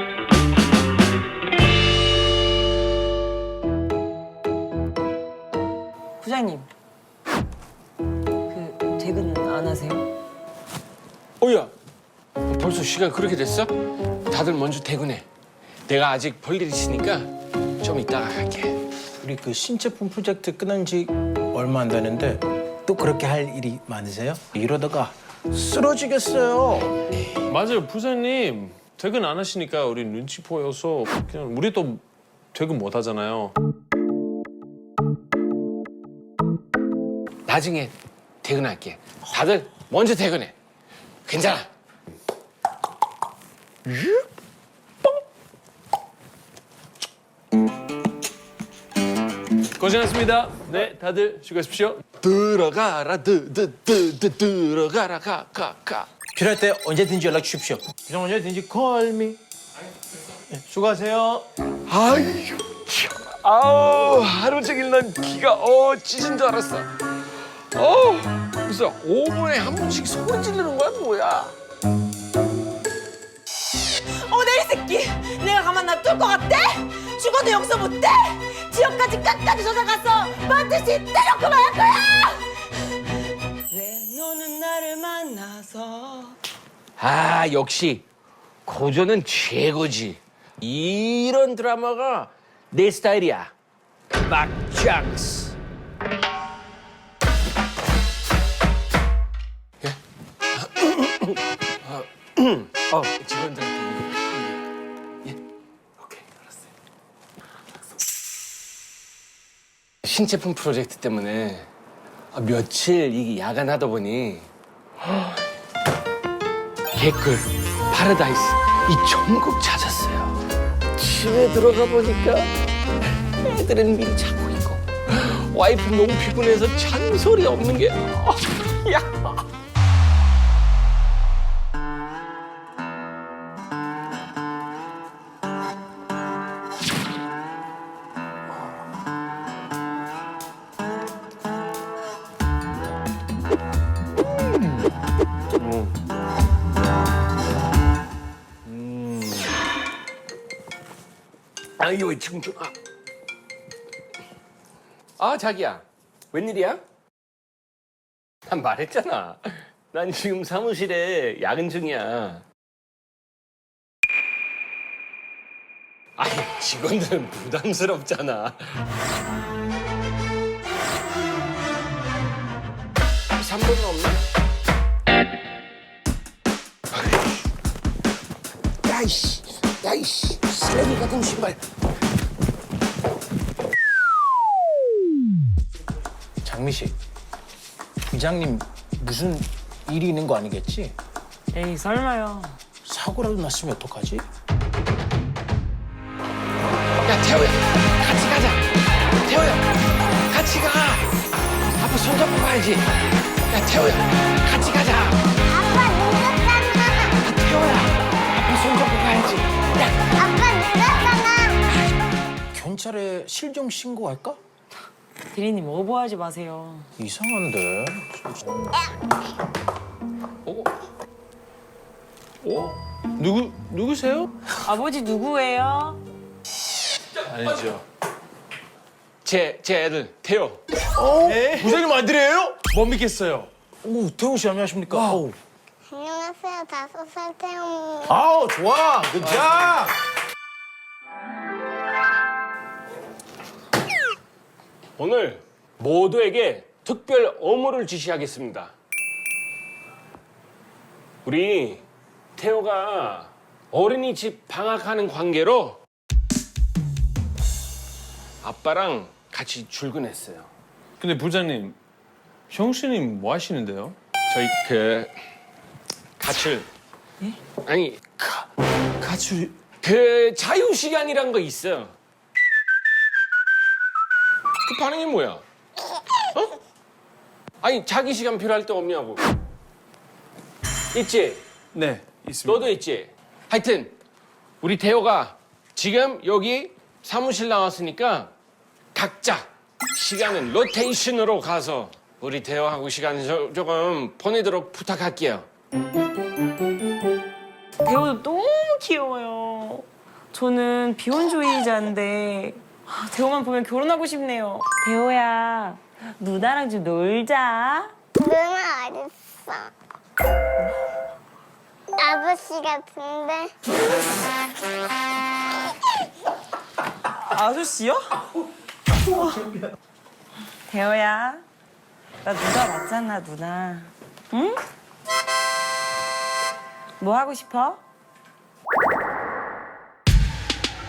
퇴근 안 하세요? 어야 벌써 시간 그렇게 됐어? 다들 먼저 퇴근해. 내가 아직 볼일 있으니까 좀 이따가 갈게. 우리 그 신제품 프로젝트 끝난 지 얼마 안 되는데 또 그렇게 할 일이 많으세요? 이러다가 쓰러지겠어요. 맞아요 부사님 퇴근 안 하시니까 우리 눈치 보여서 그냥 우리도 퇴근 못 하잖아요. 나중에 퇴근할게. 다들 먼저 퇴근해. 괜찮아. 고생하셨습니다. 네, 다들 수고하십시오. 들어가라 드드드드 들어가라 가가 가. 필요할 때 언제든지 연락 주십시오. 그냥 언제든지 call me. 네, 수고하세요. 아유, 아우 하루 종일 난 기가 어 찢은 줄 알았어. 어, 무슨 5분에 한 번씩 소리 지르는 거야 뭐야? 어내 이 새끼 내가 가만 놔둘 것 같대? 죽어도 용서 못해? 지옥까지 끝까지 쫓아가서 반드시 때려고 말 거야! 왜 너는 나를 만나서 아 역시 고전은 최고지. 이런 드라마가 내 스타일이야. 막장스. 어, 어, 직원들한테 이거. 예, 오케이, 알았어요. 신제품 프로젝트 때문에 아, 며칠 이게 야간하다 보니 개꿀, 파라다이스 이 전국 찾았어요. 집에 들어가 보니까 애들은 미리 자고 있고 와이프 너무 피곤해서 잔소리 없는 게 어, 야. 아유 지금 좀 아. 아 자기야 웬일이야? 난 말했잖아. 난 지금 사무실에 야근 중이야. 아니 직원들은 부담스럽잖아. 3분은 없나? 야이씨, 야이씨, 쓰레기 같은 신발. 장미 씨, 부장님 무슨 일이 있는 거 아니겠지? 에이 설마요 사고라도 났으면 어떡하지? 야 태호야 같이 가자 태호야 같이 가 아빠 손잡고 가야지 야 태호야 같이 가자 아빠 늦었잖아. 아, 태호야 아빠 손잡고 가야지 야 아빠 늦었잖아. 경찰에 실종 신고할까? 대리님 오버하지 마세요 이상한데. 어? 어? 누구 누구세요? 아버지 누구예요? 아니죠. 제, 제 애들 태호 부장님 아들이에요? 못 믿겠어요. 오, 태호 씨 안녕하십니까? 오. 안녕하세요. 다섯 살 태용. 아우 좋아, 굿잡. 오늘 모두에게 특별 업무를 지시하겠습니다. 우리 태호가 어린이집 방학하는 관계로 아빠랑 같이 출근했어요. 근데 부장님, 형수님 뭐 하시는데요? 저희 그 가출. 아니 가, 가출. 그 자유 시간이란 거 있어. 그 반응이 뭐야? 어? 아니 자기 시간 필요할 때 없냐고. 있지? 네, 있습니다. 너도 있지? 하여튼 우리 태호가 지금 여기 사무실 나왔으니까 각자 시간은 로테이션으로 가서 우리 태호하고 시간 조- 조금 보내도록 부탁할게요. 대호도 너무 귀여워요 저는 비혼주의자인데 아, 대호만 보면 결혼하고 싶네요 대호야 누나랑 좀 놀자 누나 어딨어? 아저씨 같은데. 아저씨요? 대호야, 나 누나 맞잖아, 누나. 응? 뭐 하고 싶어?